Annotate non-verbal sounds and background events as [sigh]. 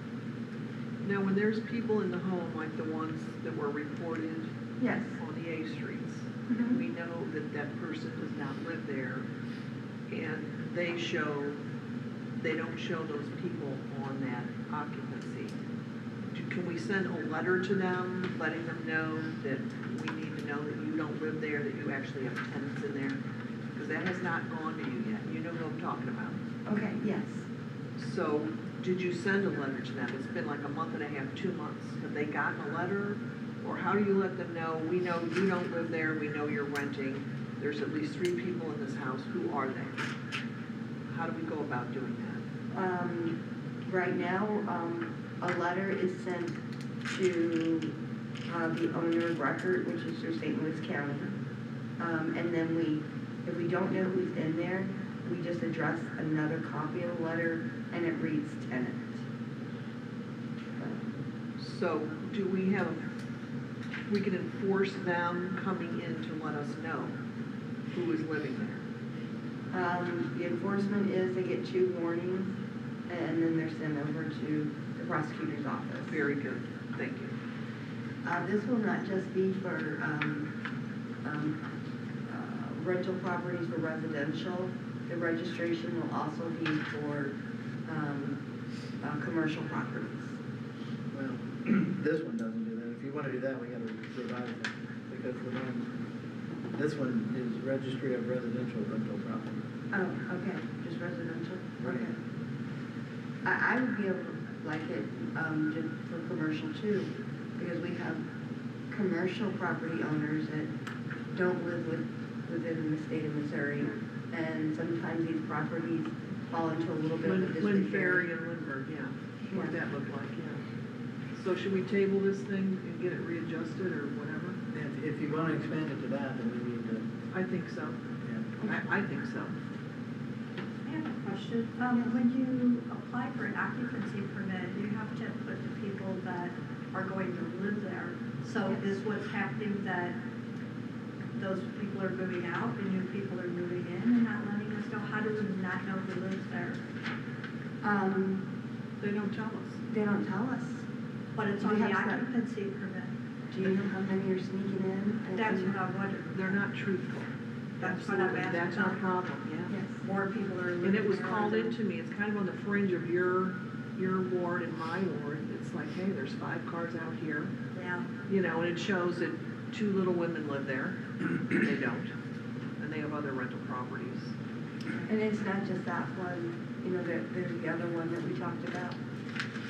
Now, when there's people in the home, like the ones that were reported Yes. on the A streets, Mhm. we know that that person does not live there, and they show, they don't show those people on that occupancy. Do- Can we send a letter to them, letting them know that we need to know that you don't live there, that you actually have tenants in there? Because that has not gone to you yet, you know who I'm talking about. Okay, yes. So, did you send a letter to them? It's been like a month and a half, two months. Have they gotten a letter? Or how do you let them know, we know you don't live there, we know you're renting, there's at least three people in this house, who are they? How do we go about doing that? Um, right now, um, a letter is sent to, uh, the owner of record, which is through St. Louis County. Um, and then we, if we don't know who's in there, we just address another copy of the letter and it reads tenant. So, do we have, we can enforce them coming in to let us know who is living there? Um, the enforcement is they get two warnings and then they're sent over to the prosecutor's office. Very good, thank you. Uh, this will not just be for, um, um, uh, rental properties for residential. The registration will also be for, um, uh, commercial properties. Well, [clears throat] this one doesn't do that. If you wanna do that, we gotta revise it, because the one, this one is registry of residential rental property. Oh, okay, just residential? Right. Okay. I, I would be able, like it, um, to, for commercial too, because we have commercial property owners that don't live with, within the state of Missouri, and sometimes these properties fall into a little bit of a Lynn, Lynn Ferry disrepair. and Lindbergh, yeah, what Yeah. that looked like, yeah. So should we table this thing and get it readjusted or whatever? If, if you wanna expand it to that, then we need to, I think so, yeah. I, I think so. I have a question. Um, when you apply for an occupancy permit, you have to put the people that are going to live there. So is what's happening that those people are moving out and new people are moving in and not letting us know? How do we not know who lives there? Um, They don't tell us. they don't tell us. But it's We on the have some. occupancy permit. Do you know how many are sneaking in? and- That's what I wondered. They're not truthful. That's what I'm Absolutely. asking That's our about. problem, Yes. More people are yeah. living there. And it was called than- into me, it's kind of on the fringe of your, your ward and my ward. It's like, hey, there's five cars out here, Yeah. you know, and it shows that two little women live there, and they don't. And they have other rental properties. And it's not just that one, you know, there, there's the other one that we talked about.